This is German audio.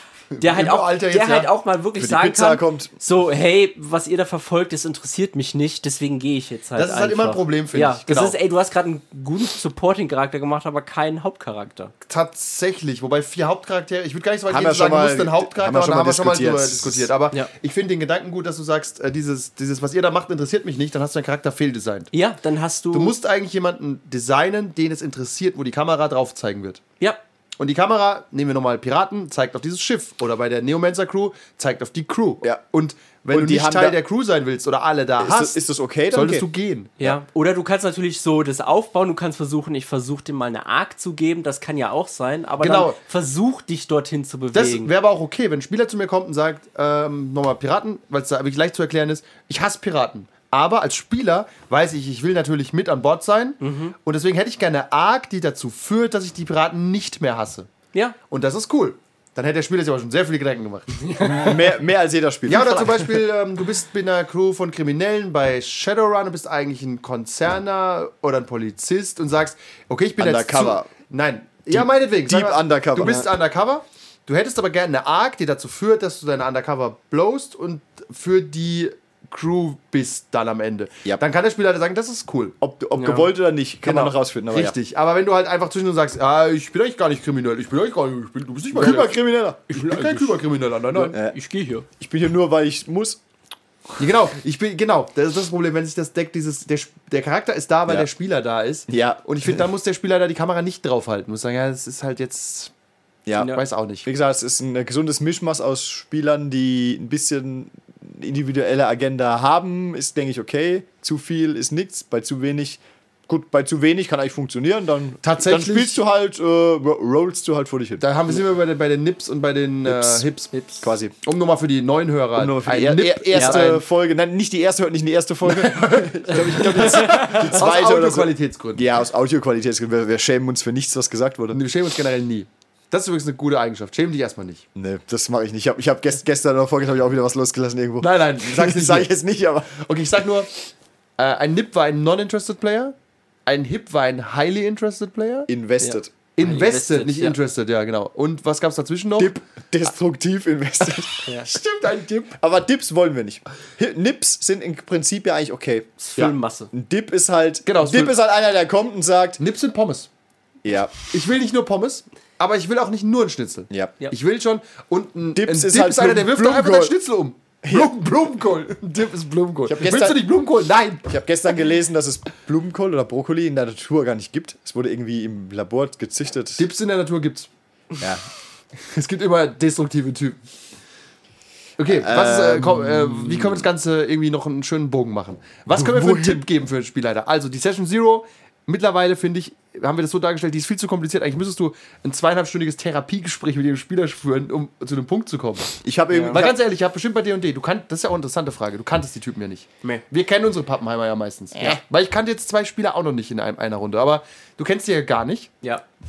der halt Im auch Alter der jetzt, halt ja. auch mal wirklich Für die sagen Pizza kann kommt. so hey, was ihr da verfolgt, das interessiert mich nicht, deswegen gehe ich jetzt halt Das ist halt einfach. immer ein Problem, finde Ja, ich, das genau. ist ey, du hast gerade einen guten Supporting Charakter gemacht, aber keinen Hauptcharakter. Tatsächlich, wobei vier Hauptcharaktere, ich würde gar nicht so weit Haben gehen wir zu sagen, schon du mal- musst einen Hauptcharakter, haben wir schon aber da mal haben wir schon mal drüber diskutiert. diskutiert. Aber Ja. ich finde den Gedanken gut, dass du sagst, äh, dieses, dieses, was ihr da macht, interessiert mich nicht, dann hast du deinen Charakter fehldesignt. Ja, dann hast du, Du musst eigentlich jemanden designen, den es interessiert, wo die Kamera drauf zeigen wird. ja Und die Kamera, nehmen wir nochmal Piraten, zeigt auf dieses Schiff. Oder bei der Neomancer Crew, zeigt auf die Crew. Ja. Und wenn Und du die nicht haben Teil da- der Crew sein willst oder alle da ist. hast, Das, ist das okay? Dann solltest okay. du gehen. Ja, oder du kannst natürlich so das aufbauen, du kannst versuchen, ich versuche dir mal eine Arc zu geben, das kann ja auch sein, aber dann Genau. versuch dich dorthin zu Das bewegen. wäre aber auch okay, wenn ein Spieler zu mir kommt und sagt, ähm, nochmal Piraten, weil es da wirklich leicht zu erklären ist, ich hasse Piraten. Aber als Spieler weiß ich, ich will natürlich mit an Bord sein. Mhm. Und deswegen hätte ich gerne eine Arc, die dazu führt, dass ich die Piraten nicht mehr hasse. ja, Und das ist cool. Dann hätte der Spieler sich aber schon sehr viele Gedanken gemacht. mehr, mehr als jeder Spieler. Ja, oder zum Beispiel, ähm, du bist in einer Crew von Kriminellen bei Shadowrun, du bist eigentlich ein Konzerner oder ein Polizist und sagst, okay, ich bin Undercover. jetzt zu, Nein, ja, meinetwegen. sag deep undercover. Du bist Ja. undercover, du hättest aber gerne eine Arc, die dazu führt, dass du deine Undercover blowst und für die Crew bist dann am Ende. Ja. Dann kann der Spieler halt sagen, das ist cool. ob ob gewollt oder nicht, kann man noch rausfinden. Aber Genau. Richtig, aber wenn du halt einfach zwischendurch sagst, ah, ich bin eigentlich gar nicht kriminell, ich bin eigentlich gar nicht, ich bin, du bist nicht mal Ja. Küberkrimineller. Äh, Ich bin kein Küberkrimineller, nein, nein. ich gehe hier. Ich bin hier nur, weil ich muss. Ja, genau, ich bin, genau, das ist das Problem, wenn sich das Deck dieses, der, Sp- der Charakter ist da, weil Ja. der Spieler da ist. Ja. Und ich finde, dann muss der Spieler da die Kamera nicht draufhalten. Muss sagen, ja, das ist halt jetzt, Ja. Ja. weiß auch nicht. Wie gesagt, es ist ein äh, gesundes Mischmasch aus Spielern, die ein bisschen individuelle Agenda haben, ist, denke ich, okay. Zu viel ist nichts, bei zu wenig, gut, bei zu wenig kann eigentlich funktionieren, dann, Tatsächlich- dann spielst du halt, äh, ro- rollst du halt vor dich hin. Da haben sind wir bei den, bei den Nips und bei den Hips. Hips. Äh, Hips. Hips. quasi. Um nochmal für die neuen Hörer. Nur für ein die er, Nip er, ist erste ein- Folge, nein, nicht die erste, nicht die erste Folge. ich glaube, ich glaube, die, die aus zweite oder so. Audioqualitätsgründen. Ja, aus Audioqualität. Wir, wir schämen uns für nichts, was gesagt wurde. Wir schämen uns generell nie. Das ist übrigens eine gute Eigenschaft. Schäm dich erstmal nicht. Nee, das mache ich nicht. Ich habe ich hab gest, gestern oder vorgestern hab ich auch wieder was losgelassen irgendwo. Nein, nein, sag's das nicht. sage ich jetzt nicht, aber. Okay, ich sag nur, äh, ein Nip war ein Non-Interested Player, ein Hip war ein Highly Interested Player, Invested. Invested, Invested, nicht ja. Interested, ja genau. Und was gab's dazwischen noch? Dip, destruktiv invested. Stimmt, ein Dip. Aber Dips wollen wir nicht. Hi- Nips sind im Prinzip ja eigentlich okay. Füllmasse. Ein Dip ist halt. Genau, ein Dip so- ist halt einer, der kommt und sagt. Nips sind Pommes. Ja, Ich will nicht nur Pommes, aber ich will auch nicht nur einen Schnitzel. ja. Ja. Ich will schon. Und ein, Dips ein ist Dip halt ist einer, der wirft doch einfach Blumenkohl. den Schnitzel um. Blum, Blumenkohl. Ein Dip ist Blumenkohl. hab Willst du gestern- nicht Blumenkohl? Nein. Ich habe gestern gelesen, dass es Blumenkohl oder Brokkoli in der Natur gar nicht gibt. Es wurde irgendwie im Labor gezüchtet. Dips in der Natur gibt's. Ja. Es gibt immer destruktive Typen. Okay, was ist, äh, komm, äh, wie können wir das Ganze irgendwie noch einen schönen Bogen machen? Was können wir für einen Tipp geben für den Spielleiter? Also, die Session Zero, mittlerweile finde ich, haben wir das so dargestellt, die ist viel zu kompliziert. Eigentlich müsstest du ein zweieinhalbstündiges Therapiegespräch mit dem Spieler führen, um zu dem Punkt zu kommen. Ich habe irgendwie. Mal ganz ehrlich, ich habe bestimmt bei D&D, du kannst, das ist ja auch eine interessante Frage, du kanntest die Typen ja nicht. Nee. Wir kennen unsere Pappenheimer ja meistens. Ja. Weil ich kannte jetzt zwei Spieler auch noch nicht in einem, einer Runde, aber du kennst die ja gar nicht. Ja.